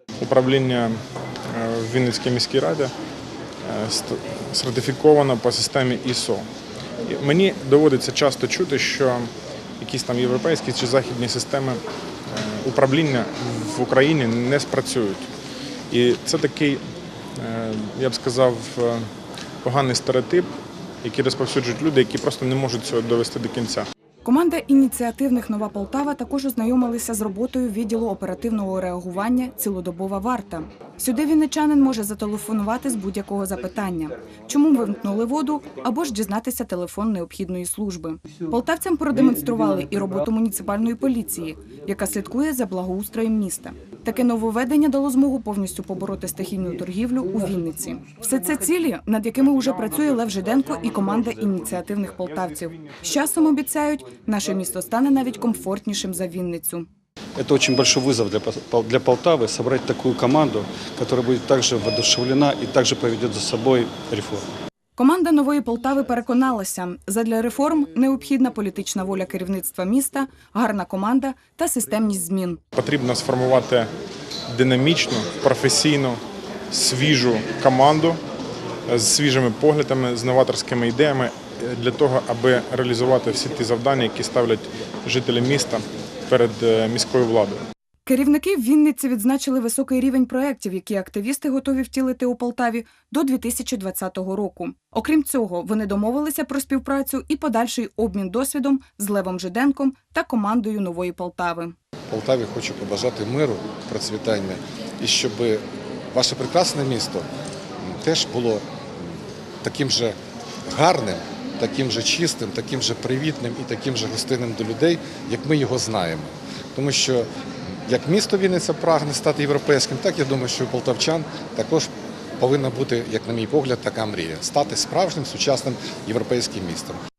Управління е, в Вінницькій міській раді е, сертифіковано по системі ISO. Мені доводиться часто чути, що якісь там європейські чи західні системи е, управління в Україні не спрацюють. І це такий, я б сказав, е, поганий стереотип, який розповсюджують люди, які просто не можуть цього довести до кінця. Команда ініціативних Нова Полтава також ознайомилися з роботою відділу оперативного реагування Цілодобова варта. Сюди вінничанин може зателефонувати з будь-якого запитання, чому вимкнули воду, або ж дізнатися телефон необхідної служби. Полтавцям продемонстрували і роботу муніципальної поліції, яка слідкує за благоустроєм міста. Таке нововведення дало змогу повністю побороти стихійну торгівлю у Вінниці. Все це цілі, над якими вже працює Лев Жиденко і команда ініціативних полтавців. З часом обіцяють, Наше місто стане навіть комфортнішим за Вінницю. Это очень большой вызов для, для Полтавы собрать такую команду, которая будет также воодушевлена и также поведет за собой реформу. Команда нової Полтави переконалася, задля реформ необхідна політична воля керівництва міста, гарна команда та системність змін. Потрібно сформувати динамічну, професійну, свіжу команду з свіжими поглядами, з новаторськими ідеями для того, аби реалізувати всі ті завдання, які ставлять жителі міста перед е, міською владою. Керівники в Вінниці відзначили високий рівень проєктів, які активісти готові втілити у Полтаві до 2020 року. Окрім цього, вони домовилися про співпрацю і подальший обмін досвідом з Левом Жиденком та командою нової Полтави. Полтаві хочу побажати миру, процвітання і щоб ваше прекрасне місто теж було таким же гарним, таким же чистим, таким же привітним і таким же гостинним до людей, як ми його знаємо. Тому що як місто Вінниця прагне стати європейським, так я думаю, що полтавчан також повинна бути, як на мій погляд, така мрія стати справжнім сучасним європейським містом.